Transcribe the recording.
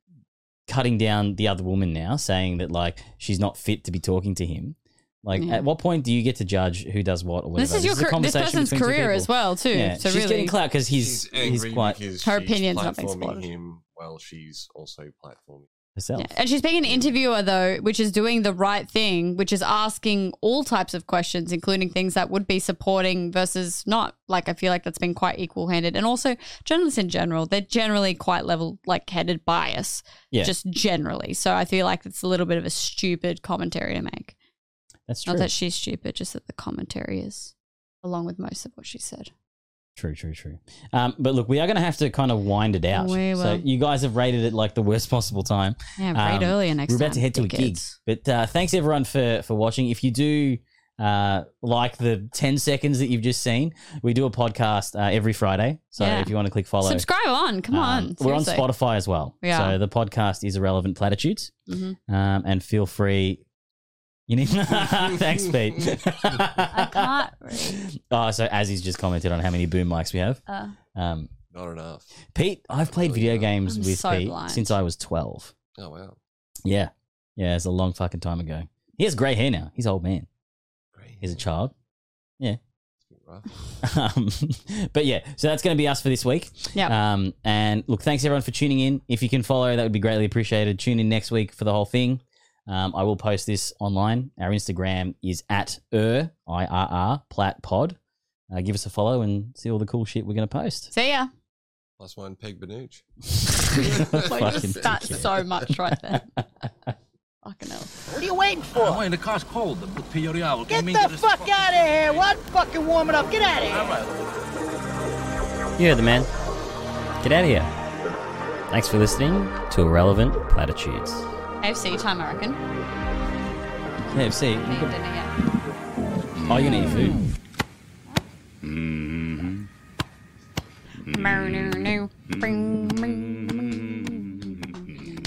cutting down the other woman now, saying that like she's not fit to be talking to him. Like, Yeah. at what point do you get to judge who does what or whatever? This is your a car- this conversation person's between two career people. as well, too, Yeah. so she's really- getting clapped because he's She's angry he's quite because Her she's opinion's not being platforming supported. him while she's also platforming herself. Yeah, And she's being an interviewer, though, which is doing the right thing, which is asking all types of questions, including things that would be supporting versus not. Like, I feel like that's been quite equal handed. And also, journalists in general, they're generally quite level, like, headed bias, Yeah. just generally. So I feel like it's a little bit of a stupid commentary to make. That's Not true. that she's stupid, just that the commentary is along with most of what she said. True, true, true. Um, but look, we are going to have to kind of wind it out. We So will. you guys have rated it like the worst possible time. Yeah, rate earlier next Um, We're about time, to head to a gig, dickheads. but uh, thanks everyone for for watching. If you do uh, like the ten seconds that you've just seen, we do a podcast uh, every Friday. So Yeah. if you want to click follow, Subscribe on. Come Um, on. We're on seriously. Spotify as well. We are. So the podcast is Irrelevant Platitudes. Mhm. Um, and feel free. You need thanks, Pete. I can't. Oh, so Azzy's just commented on how many boom mics we have. Uh. um, Not enough. Pete, I've played video games Oh, I'm with so Pete blind. since I was twelve. Oh wow. Yeah, yeah, it's a long fucking time ago. He has grey hair now. He's an old man. He's a child. Yeah. Um, but yeah, so that's going to be us for this week. Yep. Um, and look, thanks everyone for tuning in. If you can follow, that would be greatly appreciated. Tune in next week for the whole thing. Um, I will post this online. Our Instagram is at ir i r r plat pod. Uh, give us a follow and see all the cool shit we're going to post. See ya. Plus one peg Benooch. Fucking dickhead. That's so much right there. Fucking hell. What are you waiting for? I'm waiting to cause cold the Peoria Owl. Get the fuck out of here! What fucking warming up? Get out of here! You're the man. Get out of here. Thanks for listening to Irrelevant Platitudes. AFC time, I reckon. KFC. Need dinner yet. Are you going to eat food? Meow, meow, meow. Bing, bing, bing.